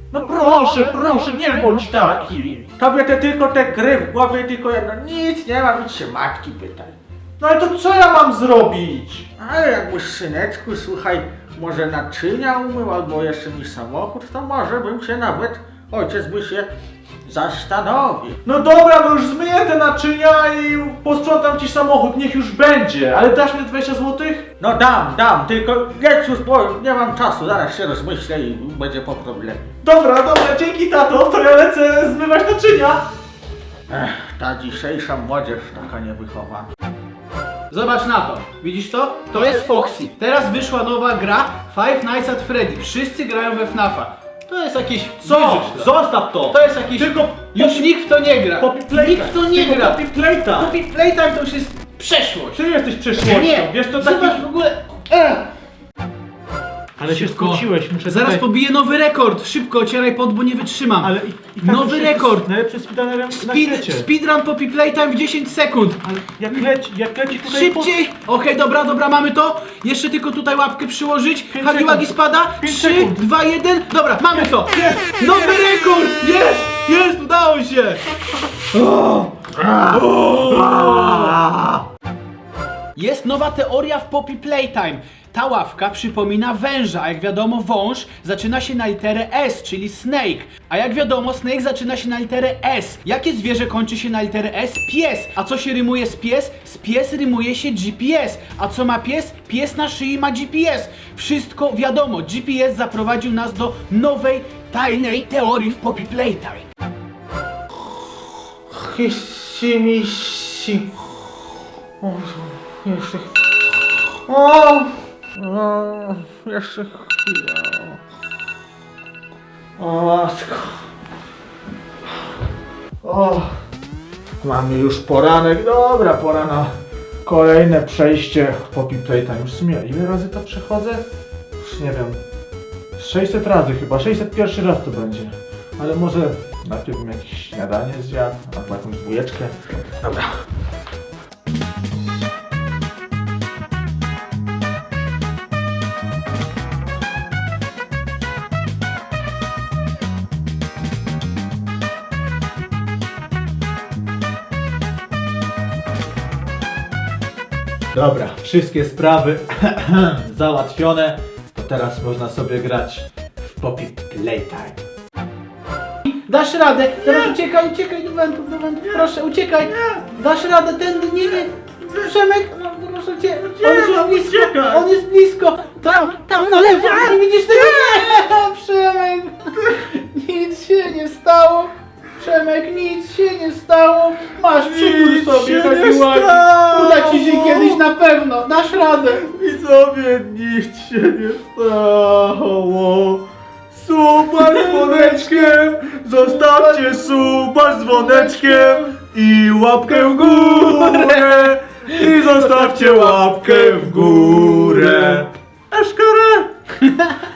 No proszę, proszę, nie bądź taki. Tobie te tylko te gry w głowie, tylko jedno. Nic nie mam, nic się matki pytaj. No ale to co ja mam zrobić? Ale jakbyś syneczku, słuchaj, może naczynia umył, albo jeszcze mi samochód, to może bym się nawet, ojciec by się zastanowił. No dobra, no już zmyję te naczynia i posprzątam ci samochód, niech już będzie. Ale dasz mi 20 zł? No dam, dam, tylko jedź już, bo nie mam czasu, zaraz się rozmyślę i będzie po problemie. Dobra, dobra, dzięki tato, to ja lecę zmywać naczynia. Ech, ta dzisiejsza młodzież taka niewychowana. Zobacz na to. Widzisz to? To jest Foxy. Teraz wyszła nowa gra Five Nights at Freddy. Wszyscy grają we FNAFa. To jest jakieś... Co? Wyrzuć to. Zostaw to! To jest jakiś... Tylko Już nikt w to nie gra. Nikt w to nie gra. Poppy Playtime to już jest przeszłość. Ty jesteś przeszłością, Nie, wiesz co taki... Zobacz w ogóle... Ech. Ale się Szybko. skłóciłeś, muszę Zaraz tutaj... pobiję nowy rekord. Szybko, ocieraj pot, bo nie wytrzymam. Ale i, i tak Nowy rekord. Najlepszy speedrunner na Speed, świecie. speedrun Poppy Playtime w 10 sekund. Ale jak leci, jak leci tutaj... Szybciej! Okej, dobra, dobra, mamy to. Jeszcze tylko tutaj łapkę przyłożyć. Pięć Hagiwagi sekund. spada. Pięć 3, sekund. 2, 1. Dobra, mamy to. Nowy rekord! Jest! Jest, udało się! Jest nowa teoria w Poppy Playtime. Ta ławka przypomina węża, a jak wiadomo wąż zaczyna się na literę S, czyli snake. A jak wiadomo snake zaczyna się na literę S. Jakie zwierzę kończy się na literę S? Pies. A co się rymuje z pies? Z pies rymuje się GPS. A co ma pies? Pies na szyi ma GPS. Wszystko wiadomo. GPS zaprowadził nas do nowej, tajnej teorii w Poppy Playtime. Hissi, missi. O, jeszcze... O, o, jeszcze chwila. O, matko. O, mamy już poranek. Dobra, pora na kolejne przejście Poppy Playtime. Już w sumie ile razy to przechodzę? Już nie wiem. 600 razy chyba, 601 raz to będzie. Ale może najpierw bym jakieś śniadanie zjadł, albo jakąś dwójeczkę. Dobra. Dobra, wszystkie sprawy załatwione, to teraz można sobie grać w Poppy Playtime. Dasz radę, teraz uciekaj, uciekaj do wentów, do wentów, proszę, uciekaj. Dasz radę, tędy, nie, nie. Przemek, no proszę cię, on jest już blisko, uciekaj. on jest blisko. Tam, tam na lewo, nie. Widzisz tego? Nie, Przemek, nic się nie stało. Przemek, nic się nie stało. Masz, przytul Nic sobie się taki nie ładny. stało. Uda ci się kiedyś na pewno, dasz radę. Widzowie, nic się nie stało. Suba z dzwoneczkiem, zostawcie suba z dzwoneczkiem i łapkę w górę. I zostawcie łapkę w górę. Eszkere!